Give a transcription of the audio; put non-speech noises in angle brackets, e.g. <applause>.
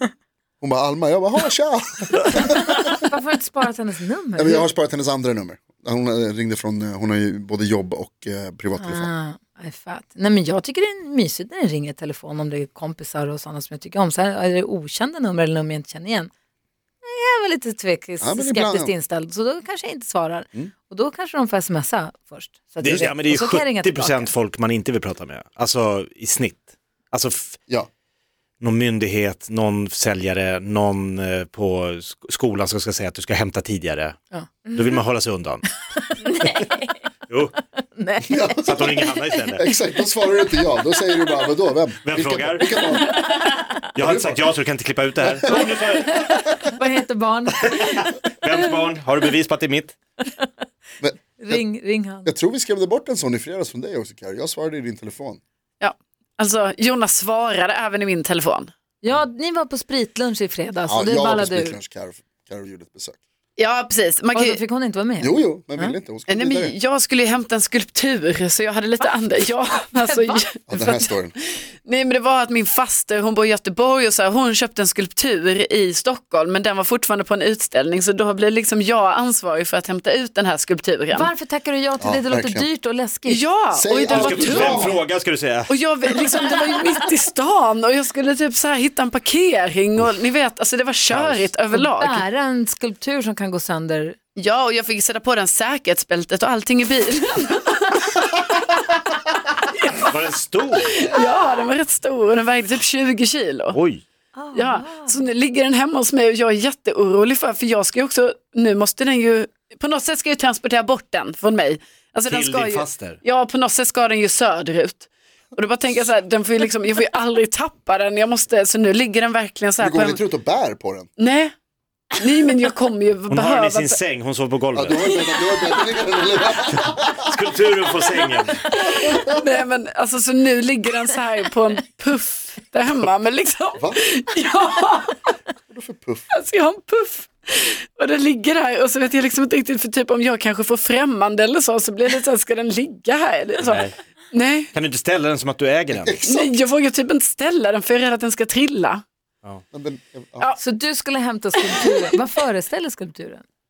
Hon bara, Alma. Jag bara, ha tja! Varför har du inte sparat hennes nummer? Nej, men jag har sparat hennes andra nummer. Hon eh, ringde från, eh, hon har ju både jobb och eh, privattelefon. Ah, I fatt. Nej, men jag tycker det är mysigt när det ringer i telefon om det är kompisar och sådana som jag tycker om. Så här, är det okända nummer eller nummer jag inte känner igen? Jag är väl lite tvek, men skeptiskt ibland- Mm. inställd, så då kanske jag inte svarar. Och då kanske de får smsa först. Så att Det, jag vet. ja, men det är ju Och så kan jag ringa 70 tillbaka. procent folk man inte vill prata med. Alltså i snitt. Alltså f- Ja. någon myndighet, någon säljare, någon eh, på sk- skolan som ska säga att du ska hämta tidigare. Ja. Då vill man hålla sig undan. jo, <laughs> Nej. så att de ringer Hanna istället. Exakt, då svarar du inte ja. Då säger du bara, vadå, vem? Vem Vilka- frågar? Vilka barn? Jag har inte sagt ja så du kan inte klippa ut det här. Jo, nu tar jag- Vad heter <laughs> barn? Vems barn? Har du bevis på att det är mitt? Men ring, ring han. jag tror vi skrämde bort en sån i fredags från dig också, Carro. Jag svarade i din telefon. Ja. Alltså, Jonas svarade även i min telefon. Ja, ni var på spritlunch i fredags Alltså, och det jag var på ballade ur. spritlunch, Carro Carro gjorde ett besök. Ja, precis. Man Och kan då ju... fick hon inte vara med. Jo, jo, men ville inte. Hon skulle Nej, vidare. men jag skulle ju hämta en skulptur så jag hade lite andra. <laughs> Ja, alltså, Ja, den här storyn. Nej men det var att min faster, hon bor i Göteborg och så här, hon köpte en skulptur i Stockholm men den var fortfarande på en utställning så då blev liksom jag ansvarig för att hämta ut den här skulpturen. Varför tackar du ja till Ja, det? Det låter verkligen. dyrt och läskigt. Ja, Säg och den allt var du vill. tung. Vem frågar ska du säga? Och jag, liksom, det var ju mitt i stan och jag skulle typ så här hitta en parkering och ni vet, alltså det var körigt överlag. Bära en skulptur som kan gå sönder. Ja, och jag fick sätta på den säkerhetsbältet och allting i bilen. Var den stor? Ja, den var rätt stor och den vägde typ 20 kilo. Oj. Ja, så nu ligger den hemma hos mig och jag är jätteorolig för, för jag ska ju också, nu måste den ju, på något sätt ska jag ju transportera bort den från mig. Alltså, Till ska din ju, faster? Ja, på något sätt ska den ju söderut. Och då bara tänker jag så här, den får ju liksom, jag får ju aldrig tappa den, jag måste, så nu ligger den verkligen så här Du på går väl en, inte ut och bär på den? nej, nej men jag kommer ju Hon har den behöva, i sin säng, hon sover på Ja, du golvet. har ju bäddat- du har bäddat ner den, eller hur? Skulpturen på sängen. <laughs> nej men alltså så nu ligger den så här på en puff där hemma, men liksom, Va? <laughs> ja. Vadå för puff? Alltså jag har en puff. Och den ligger här och så vet jag liksom inte riktigt för typ om jag kanske får främmande eller så så blir det lite så här, ska den ligga här? Eller så. Nej. Nej. Nej. Kan du inte ställa den som att du äger den? jag vågar typ inte ställa den för jag är rädd att den ska trilla. Men den, ja. Så du skulle hämta skulpturen. Vad föreställer skulpturen?